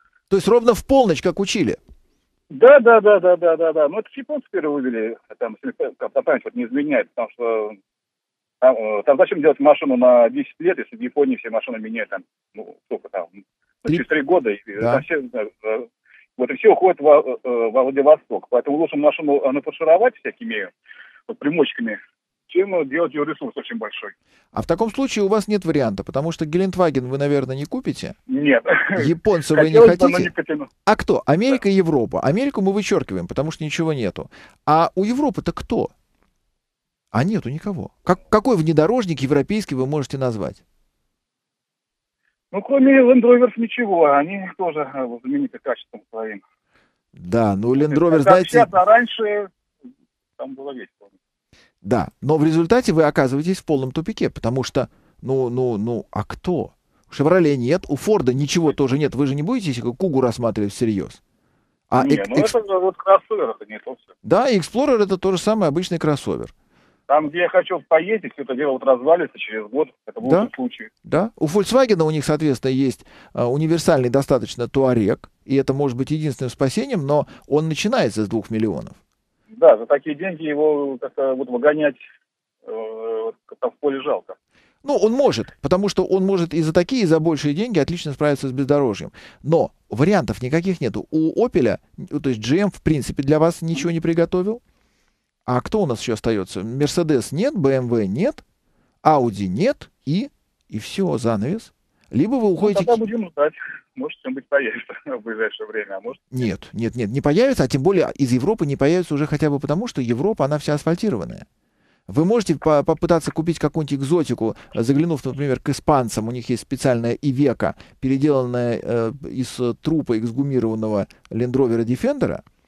То есть ровно в полночь, как учили? Да, да, да, да, да, да, да. Ну, это японцы теперь вывели, там, если память вот не изменяет, потому что там, э, там зачем делать машину на 10 лет, если в Японии все машины меняют там, ну, сколько там, ну, через 3 года, и да. все, э, вот и все уходит во, э, во Владивосток. Поэтому лучше машину нафаршировать всякими вот, примочками, чем делать ее ресурс очень большой. А в таком случае у вас нет варианта, потому что Гелендваген вы, наверное, не купите? Нет. Японцы вы не хотите? А кто? Америка и Европа. Америку мы вычеркиваем, потому что ничего нету. А у Европы-то кто? А нету никого. Как, какой внедорожник европейский вы можете назвать? Ну, кроме Land Rover ничего, они тоже э, знамениты качеством своим. Да, ну Land Rover, знаете... А раньше там было весело. Да, но в результате вы оказываетесь в полном тупике, потому что, ну, ну, ну, а кто? У Шевроле нет, у Форда ничего тоже нет. Вы же не будете Кугу рассматривать всерьез? А не, эк- ну экс... это вот кроссовер, это не то все. Да, и Explorer это тоже самый обычный кроссовер. Там, где я хочу поездить, все это дело вот развалится через год. Это в да? случае. Да. У Volkswagen у них, соответственно, есть а, универсальный достаточно Туарек, и это может быть единственным спасением, но он начинается с двух миллионов. Да, за такие деньги его как-то вот выгонять э, в поле жалко. Ну, он может, потому что он может и за такие, и за большие деньги отлично справиться с бездорожьем. Но вариантов никаких нету. У Opel, то есть GM, в принципе, для вас ничего не приготовил. А кто у нас еще остается? Мерседес нет, BMW нет, Audi нет и, и все, занавес. Либо вы ну, уходите... Ну, тогда будем ждать. Может, что-нибудь появится в ближайшее время, а может... Нет, нет, нет, не появится, а тем более из Европы не появится уже хотя бы потому, что Европа, она вся асфальтированная. Вы можете по попытаться купить какую-нибудь экзотику, заглянув, например, к испанцам, у них есть специальная Ивека, переделанная э, из трупа эксгумированного Rover Defender,